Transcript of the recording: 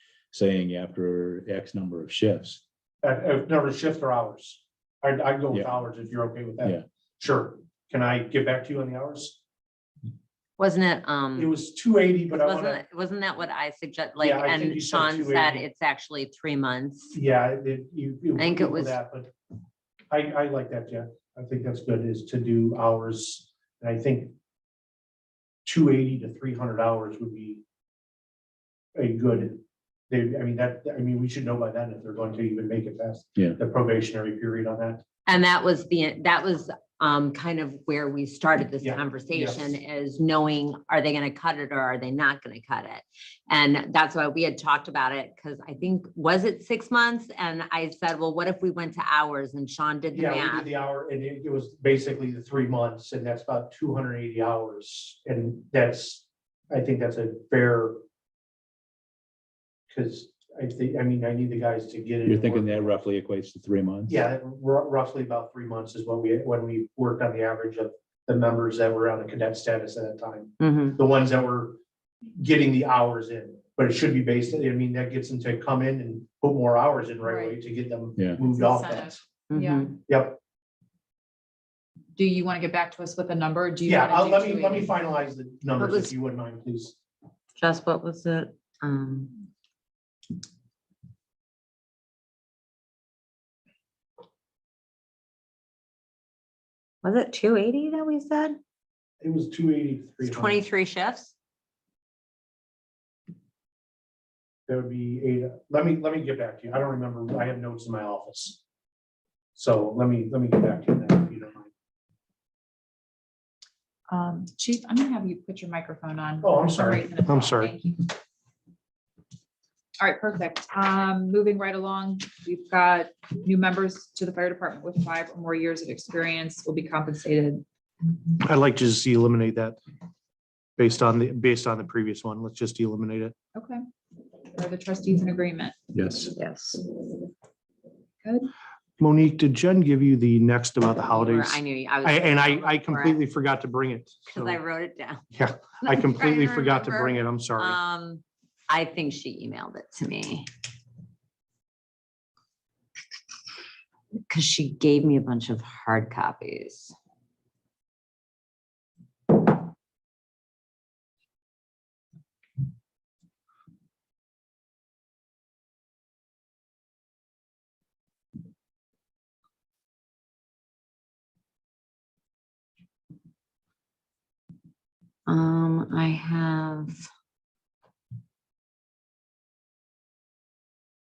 saying after X number of shifts. Uh, if never shift or hours. I'd, I'd go with Yeah. hours if you're okay with Yeah. that. Sure. Can I get back to you on the hours? Wasn't it, It um, was two eighty, but I wasn't, wanna, it- wasn't that what I suggest, like, I think you and said Sean said 280. it's actually three months? yeah, it, you. I think it equal was- that, But I, I like that, Jeff. I think that's good is to do hours. And I think two eighty to three hundred hours would be a good, they, I mean, that, I mean, we should know by then if they're going to even make it past Yeah. the probationary period on that. And that was the, that was, um, kind of where we started this Yeah, conversation is knowing, are they gonna cut it or are they not gonna cut it? And that's why we had talked about it, because I think, was it six months? And I said, well, what if we went to hours and Sean did the Yeah, we math? did the hour and it, it was basically the three months and that's about two hundred and eighty hours. And that's, I think that's a fair. Cause I think, I mean, I need the guys to get it. You're thinking that roughly equates to three months? Yeah, ru- roughly about three months is when we, when we worked on the average of the members that were on the cadet status at that time. Mhm. The ones that were getting the hours in, but it should be based, I mean, that gets them to come in and put more hours in right away Right. to get them Yeah. moved off that. Incentive. Yeah. mhm. Yep. Do you want to get back to us with a number? Do you? Yeah, wanna I'll, do let me, let me 280? finalize the numbers if was- you wouldn't mind, please. Jess, what was it? Um, was it two eighty that we said? It was two eighty-three. It's twenty-three shifts? That would be eight, let me, let me get back to you, I don't remember, I have notes in my office. So let me, let me get back to you on that if you don't mind. Um, Chief, I'm gonna have you put your microphone on. Oh, I'm For some sorry. reason it's I'm not. sorry. Thank you. All right, perfect. Um, moving right along, we've got new members to the fire department with five or more years of experience will be compensated. I'd like to just eliminate that based on the, based on the previous one. Let's just eliminate it. Okay. Are the trustees in agreement? Yes. Yes. Monique, did Jen give you the next about the Or holidays? I knew, you- I was. I- And I, I completely forgot to bring it. Cause I wrote it down. Yeah, I completely forgot to bring it. it. I'm sorry. Um, I think she emailed it to me. Cause she gave me a bunch of hard copies. Um, I have.